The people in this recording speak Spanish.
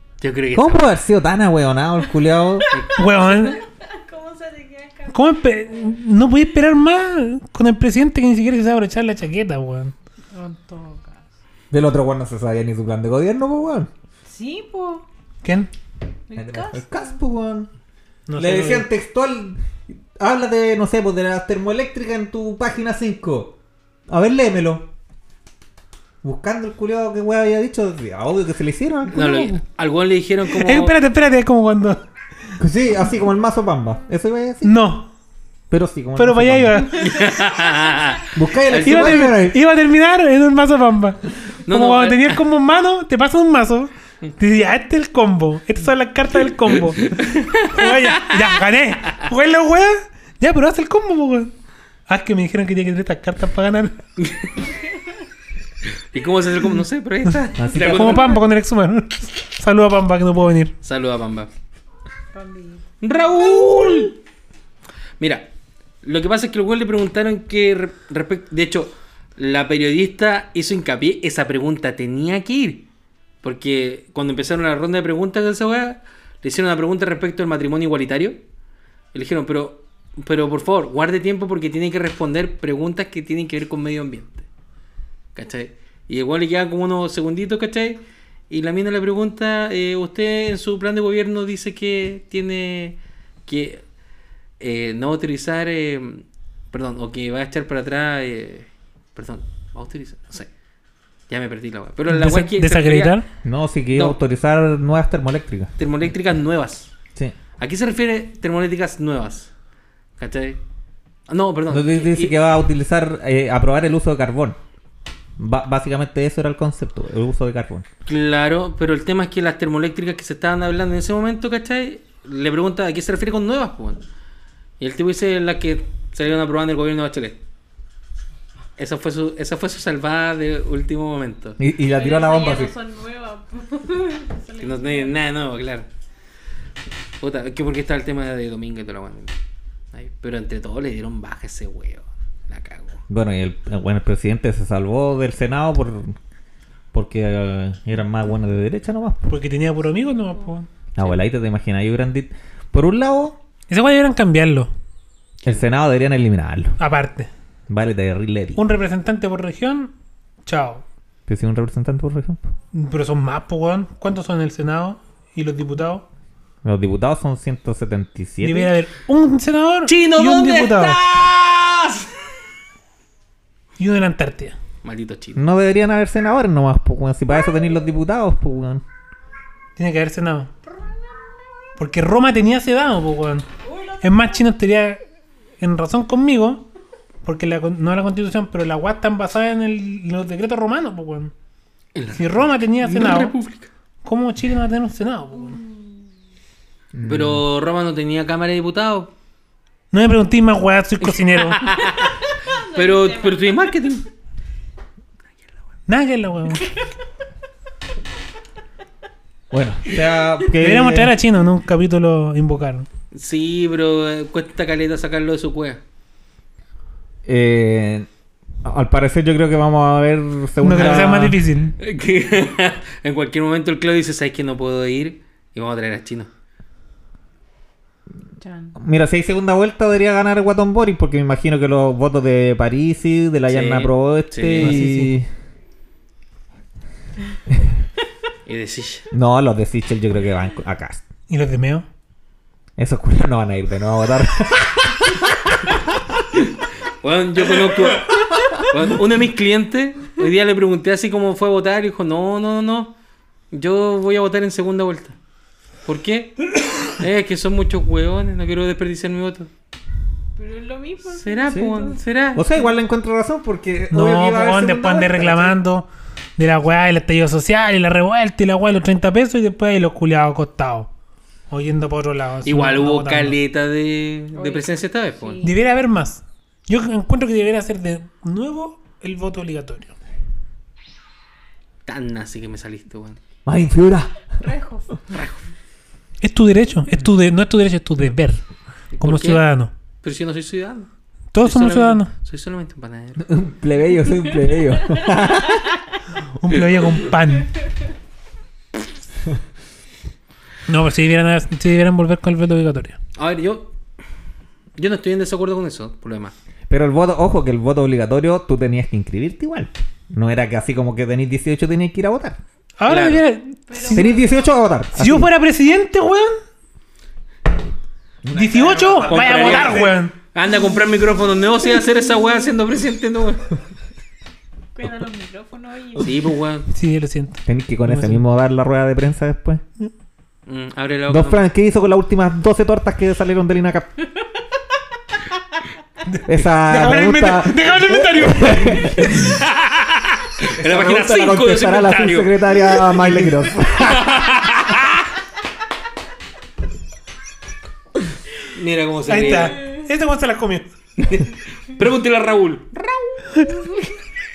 Yo creo que ¿Cómo esa puede haber sido tan ahueonado el culiao? Weón, ¿Cómo se te queda escapando? ¿cómo espe- no podía esperar más con el presidente que ni siquiera se sabe abrochar la chaqueta, weón? En todo caso. Del otro weón no se sabía ni su plan de gobierno, pues weón. Sí, po. ¿Quién? El caso. El caspo, weón. No Le sé, decían textual, habla de, no sé, pues de la termoeléctrica en tu página 5. A ver, léemelo. Buscando el culiado que weón había dicho, decía, obvio que se le hicieron al No, culiao. lo- al weón le dijeron como. Eh, espérate, espérate, es como cuando. Sí, así como el mazo pamba. Eso iba a decir. No, Pero sí, como el pero mazo para allá Pamba. iba. Buscáis el Iba a, equipo, termi- weón. iba a terminar en un mazo pampa. No, como no, cuando eh. Mm. tenías como en mano, te pasas un mazo. Te decía, "Ah, este es el combo. Estas son las cartas del combo. Jugué ya, ya, gané. Jugué la wea. Ya, pero haz el combo, po, weón. Ah, es que me dijeron que tenía que tener estas cartas para ganar. ¿Y cómo se hace el como? No sé, pero ahí está. Así Te la Como contaron. Pampa con el exhumano. Saluda a Pampa que no puedo venir. Saluda, Pamba. Bambi. ¡Raúl! Mira, lo que pasa es que el weón le preguntaron que re- respect- De hecho, la periodista hizo hincapié, esa pregunta tenía que ir. Porque cuando empezaron la ronda de preguntas de esa weá, le hicieron una pregunta respecto al matrimonio igualitario. Y Le dijeron, pero, pero por favor, guarde tiempo porque tiene que responder preguntas que tienen que ver con medio ambiente. ¿Cachai? Y igual le quedan como unos segunditos, ¿cachai? Y la mina le pregunta, eh, usted en su plan de gobierno dice que tiene que eh, no utilizar, eh, perdón, o que va a echar para atrás, eh, perdón, va a utilizar, no sé. Ya me perdí la weá. Pero la weá Desa- es que se ¿Desacreditar? refería No, sí que iba a No. autorizar nuevas termoeléctricas. a Termoeléctricas nuevas. Sí. ¿A qué se refiere termoeléctricas nuevas? ¿Cachai? Ah, No, perdón. No, di- dice Y- que va a utilizar, eh, aprobar el uso de carbón. Ba- básicamente eso era el concepto, el uso de carbón. Claro, pero el tema es que las termoeléctricas que se estaban hablando en ese momento, ¿cachai? Le pregunta a qué se refiere con nuevas, pues. Y el tipo dice las que salieron aprobando el gobierno de Bachelet. Esa fue su, esa fue su salvada de último momento. Y, y la tiró a la Pero bomba esas ya así. No son nuevas, po. Son Que no tiene nada nuevo, claro. Puta, es que porque está el tema de domingo y todo lo bueno. Ay, Pero entre todos le dieron baja a ese huevo. La cago. Bueno, y el, bueno, el presidente se salvó del Senado por porque eh, eran más buenos de derecha nomás. Porque tenía puro amigo nomás, po, weón. Abuelita, te imaginas, yo grandit. Por un lado, Ese weón deberían cambiarlo. el Senado deberían eliminarlo. Aparte. Vale, terrible. Un representante por región, chao. Que sea un representante, por ejemplo. Pero son más, po, weón. ¿Cuántos son en el Senado y los diputados? Los diputados son 177. Debería haber un senador ¡Chino, y un ¿dónde diputado. estás? Y uno en la Antártida. Maldito chino. No deberían haber senadores nomás, pues, weón. Si para eso tenéis los diputados, pues, weón. Tiene que haber senado. Porque Roma tenía sedado, po, weón. Es más, Chino estaría en razón conmigo. Porque la, con- no la constitución, pero la guas están basada en, el- en los decretos romanos, po, weón. En la Si Roma tenía senado, República. ¿Cómo Chile no va a tener un Senado? po, weón? Pero Roma no tenía Cámara de Diputados. No me preguntéis más, weá, soy cocinero. Pero, pero tú marketing. Nada que es la weón. Bueno, o sea, que- eh, Deberíamos traer a Chino en un capítulo invocar. Sí, pero eh, cuesta caleta sacarlo de su cueva. Eh, al parecer yo creo que vamos a ver No segunda... creo que sea más difícil. Que en cualquier momento el Claudio dice, ¿sabes que no puedo ir? Y vamos a traer a Chino. Chan. Mira, si hay segunda vuelta debería ganar Guatón Boris porque me imagino que los votos de París y de la Sí, Yarna Proboste sí. Ah, y... sí, Y decís, No, los de Sichel yo creo que van a cast. ¿Y los de Meo? Esos culos no van a ir de nuevo a votar. bueno, yo conozco... Weón, uno de mis clientes, hoy día le pregunté así cómo fue a votar y dijo, no, no, no, yo voy a votar en segunda vuelta. ¿Por qué? Es que son muchos hueones, no quiero desperdiciar mi voto. Pero es lo mismo. ¿Será, Sí. po, weón? ¿Será? o sea, igual le encuentro razón porque... No, pues, obvio que iba a haber weón, segunda después andé vuelta, reclamando de la weá, el estallido social y la revuelta y la weá, los 30 pesos y después ahí los culiados acostados. Oyendo por otro lado. así, Igual no hubo votando. caleta de, de Oye, presencia esta vez, pues. po, sí. weón. Debería haber más. Yo encuentro que debería ser de nuevo el voto obligatorio. Tan así que me saliste, weón. ¿cachai? Más influra. Rejos. Es tu derecho, es tu de- no es tu derecho, es tu deber como ¿Por qué? ciudadano. Pero si yo no soy ciudadano. Todos Soy somos solamente- ciudadanos. Soy solamente un panadero. Un plebeyo, soy un plebeyo. Un platillo con pan. No, pero si debieran, si debieran volver con el voto obligatorio. A ver, yo. Yo no estoy en desacuerdo con eso, por lo demás. Pero el voto, ojo, que el voto obligatorio tú tenías que inscribirte igual. No era que así como que tenéis 18 tenías que ir a votar. Ahora Claro. debiera- Tenéis 18 a votar. Si yo fuera presidente, weón. 18, vaya a Compraría- votar, weón. Anda a comprar micrófonos nuevos y hacer esa weá siendo presidente, no weón. Cuida los micrófonos y. Sí, pues weón. Sí, lo siento. Tenéis que con No ese sé. mismo dar la rueda de prensa después. Mm, abre la Don Fran, ¿qué hizo con las últimas 12 tortas que salieron del INACAP? Ah, Esa pregunta, el inventario. En la esa página pregunta la 5 de ese contestará la comentario. subsecretaria Maile Quiroz. Mira cómo se Ahí ríe. está. Este weón se las comió. Pregúntele a Raúl. Raúl.